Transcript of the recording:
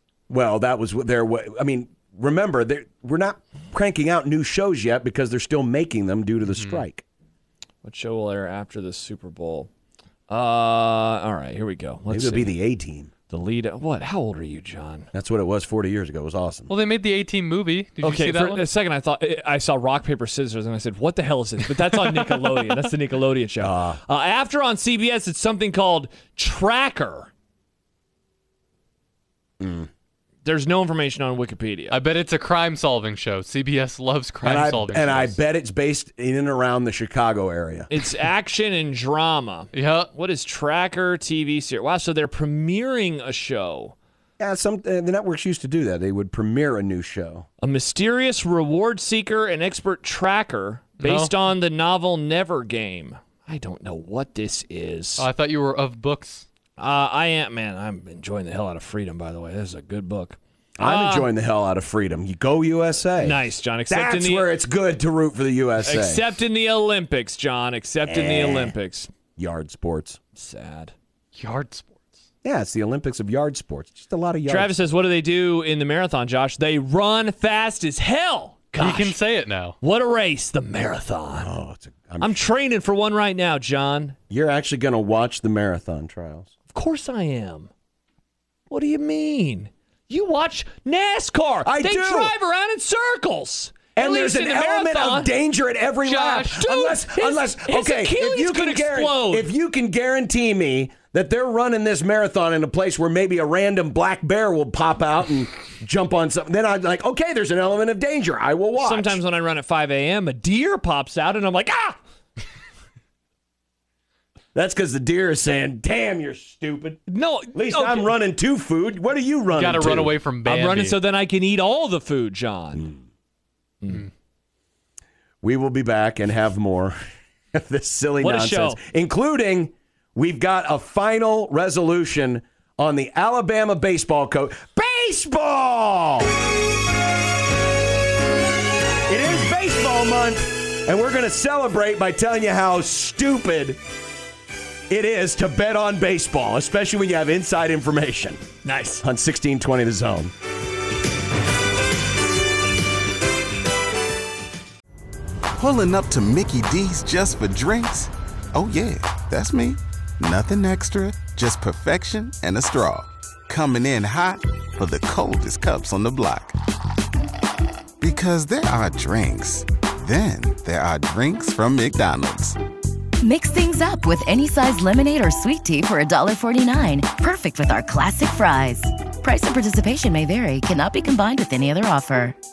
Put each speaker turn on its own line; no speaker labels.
well, that was what their way. I mean, remember, they're- we're not cranking out new shows yet because they're still making them due to the
Hmm.
strike.
What show will air after the Super Bowl? Uh, all right, here we go. Let's
Maybe it'll
see.
be the A team.
the lead. What? How old are you, John?
That's what it was 40 years ago. It was awesome.
Well, they made the A Team movie. Did you
Okay,
see
for
that one?
a second I thought I saw rock paper scissors and I said, "What the hell is this?" But that's on Nickelodeon. that's the Nickelodeon show.
Ah.
Uh, after on CBS, it's something called Tracker.
Hmm.
There's no information on Wikipedia.
I bet it's a crime-solving show. CBS loves
And I,
crime-solving.
and I
shows.
bet it's based in and around the Chicago area.
it's action and drama.
Yeah.
What is Tracker TV series? Wow, so they're premiering a show.
Yeah, some uh, the networks used to do that. They would premiere a new show.
A mysterious reward seeker and expert tracker based
Uh-huh.
on the novel Never Game. I don't know what this is.
Oh, I thought you were of books.
Uh, I am man. I'm enjoying the hell out of Freedom. By the way, this is a good book.
I'm enjoying the hell out of freedom. You go USA.
Ah. Nice, John. Except in
That's
the
where it's good to root for the USA.
except in the Olympics, John. Except in the Olympics.
yard sports.
Sad.
Yard sports.
Yeah, it's the Olympics of yard sports. Just a lot of yard.
Travis says, "What do they do in the marathon, Josh? They run fast as hell. Gosh,
You can say it now.
what a race, the marathon.
Oh, it's a, I'm,
I'm training for one right now, John.
you're actually going to watch the marathon trials.
Of course I am. What do you mean? You watch NASCAR.
I
they
do.
drive around in circles. At
And
least
there's an
in the
element
marathon,
of danger at every
Josh,
lap,
dude,
unless
his-
unless
his
okay,
Achilles
if you
could
can guarantee,
explode.
if you can guarantee me that they're running this marathon in a place where maybe a random black bear will pop out and jump on something, then I'd like, okay, there's an element of danger. I will watch.
Sometimes when I run at 5 a.m., a deer pops out, and I'm like, ah!
That's because the deer is saying, "Damn, you're stupid."
No,
At least I'm running to food. What are you running?
Got to run
to?
away from Bambi.
I'm running so then I can eat all the food, John.
We will be back and have more of this silly
What a
nonsense,
show.
including we've got a final resolution on the Alabama baseball coach. Baseball! It is baseball month, and we're going to celebrate by telling you how stupid it is to bet on baseball, especially when you have inside information. Nice. On 1620 The Zone.
Pulling up to Mickey D's just for drinks? Oh, yeah, that's me. Nothing extra, just perfection and a straw. Coming in hot for the coldest cups on the block. Because there are drinks, then there are drinks from McDonald's.
Mix things up with any size lemonade or sweet tea for $1.49. Perfect with our classic fries. Price and participation may vary, cannot be combined with any other offer.